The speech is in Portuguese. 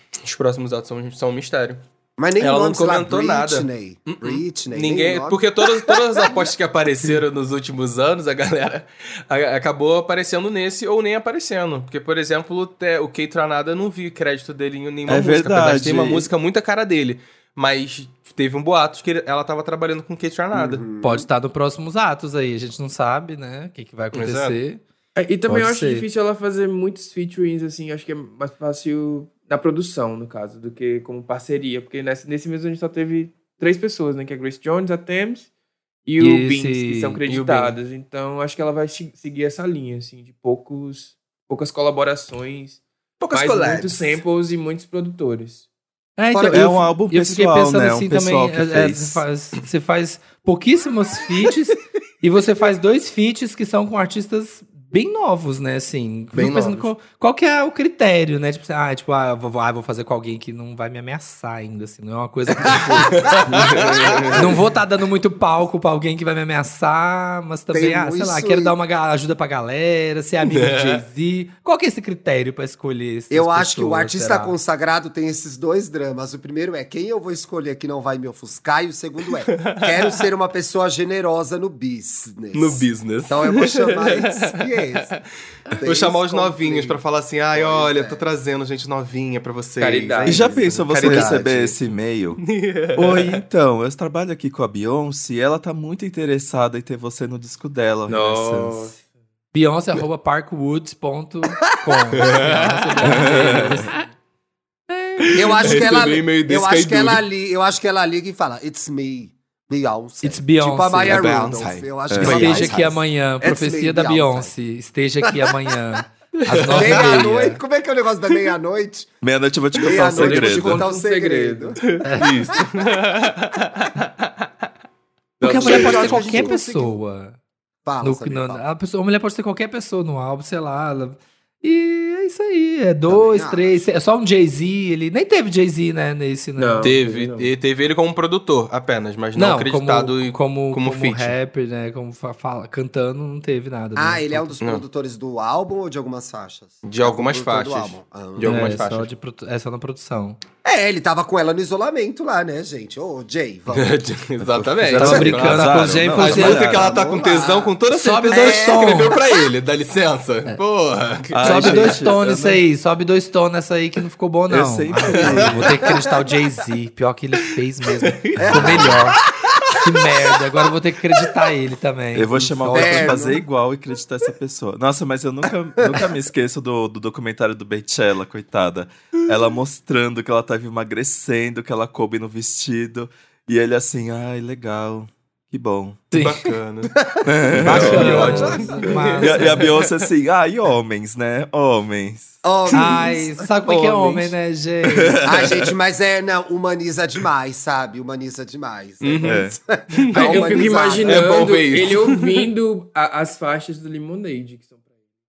Os próximos atos são, são um mistério. Mas nem Ela não nomes lá, comentou nada. Britney, Uh-uh. Britney, nem Ninguém, nome. porque todas, todas as apostas que apareceram nos últimos anos, a galera a- acabou aparecendo nesse ou nem aparecendo. Porque, por exemplo, te- o Kate Tranada eu não vi crédito dele em nenhuma É música. Apesar de verdade. ter uma música muito a cara dele. Mas teve um boato de que ele- ela tava trabalhando com Kate Tranada. Pode estar nos próximos atos aí. A gente não sabe, né? O que, que vai acontecer. É, E também Pode eu acho ser. difícil ela fazer muitos featurings, assim, acho que é mais fácil na produção, no caso, do que como parceria. Porque nesse, nesse mês a gente só teve três pessoas, né? Que é a Grace Jones, a Thames e, o E Beans, esse- que e o são Beans. creditadas. Então, acho que ela vai se- seguir essa linha, assim, de poucos, poucas colaborações, Poucas mas collabs. muitos samples e muitos produtores. É, Fora que É eu- um álbum eu fiquei pessoal, pensando né? assim um pessoal também. que é, é, fez. você, faz, você faz pouquíssimos feats e você faz dois feats que são com artistas bem novos, né? Assim, Bem fico pensando novos. qual, qual que é o critério, né? Tipo, assim, ah, tipo, ah, eu vou, ah, eu vou fazer com alguém que não vai me ameaçar ainda, assim. Não é uma coisa que, tipo, não vou estar dando muito palco pra alguém que vai me ameaçar, mas também, Tem ah, sei isso lá, quero e- dar uma ga- ajuda pra galera, ser amigo É. de Jay-Z. Qual que é esse critério pra escolher essas Eu acho que o pessoas, artista será? consagrado tem esses dois dramas. O primeiro é quem eu vou escolher que não vai me ofuscar, e o segundo é quero ser uma pessoa generosa no business. No business. Então eu vou chamar esse e esse. Tem Vou chamar esse os novinhos conflito. pra falar assim: ai, Pois olha, é. tô trazendo gente novinha pra vocês. Caridade. É E já isso. pensou né? você Caridade. receber esse e-mail? Oi, então, eu trabalho aqui com a Beyoncé e ela tá muito interessada em ter você no disco dela. Renascença. Nossa. Beyoncé arroba parkwoods.com. É. Beyoncé, Eu acho que ela, Receber um e-mail desse eu acho que cai duro. ela li, eu acho que ela liga e fala It's me, Beyoncé. It's Beyoncé. né? Tipo a Maya É Rudolph. Beyoncé. Eu acho É. que ela Esteja liga. aqui amanhã. It's me, Profecia da Beyoncé. Beyoncé. Esteja aqui amanhã. Às nove e Meia-noite. meia. Como é que é o negócio da meia-noite? Meia-noite eu vou te contar um Meia-noite eu vou te segredo. contar um Conta um segredo. segredo. Isso. Porque a Não, mulher eu pode acho ser que a gente qualquer não conseguiu. pessoa. Fala, No- Samir, no- fala. a, pessoa- a mulher pode ser qualquer pessoa no álbum, sei lá. ela- e é isso aí. É dois, acho. três. É só um Jay-Z. Ele nem teve Jay-Z, né? Nesse, né? Não. Teve, não. e teve ele como produtor apenas, mas não, acreditado como, e- como, como como, feat. rapper, né? Como fa- fala, cantando, não teve nada. Ah, né? ele é um dos Não. produtores do álbum ou de algumas faixas? de algumas Produtor do faixas. álbum. Ah. de algumas é, Só faixas. de, produ- é só na produção. É, ele tava com ela no isolamento lá, né, gente? Ô, Jay, vamos. Exatamente. Eu tava Elas brincando atrasaram, com o Jay e não, falou elas As assim, Olha, músicas que ela tá vamos com lá. tesão, com toda Sobe É. certeza, ela dois tons. escreveu pra ele. Dá licença. Porra. Ai, Sobe gente, dois eu não- tons isso aí, sobe dois tons nessa aí que não ficou bom, não. Eu sempre- Ah, vou ter que acreditar o Jay-Z. Pior que ele fez mesmo. Ficou melhor. Que merda. Agora eu vou ter que acreditar ele também. Eu vou chamar alguém pra É, Inferno. fazer igual e acreditar essa pessoa. Nossa, mas eu nunca, nunca me esqueço do, do documentário do Beychella, coitada. Ela mostrando que ela tava emagrecendo, que ela coube no vestido. E ele assim, ai, legal, que bom. Bacana. Bacana. E a, Massa. e a Beyoncé assim, ai, homens, né? Homens. Ó, Ai, sabe como é que é homem, né, gente? Ai, gente, mas é, não, humaniza demais, sabe? Humaniza demais. É. Dá Então, uma Uhum. eu fico humanizada. imaginando É bom ver isso. ele ouvindo a- as faixas do Lemonade que são pra ele.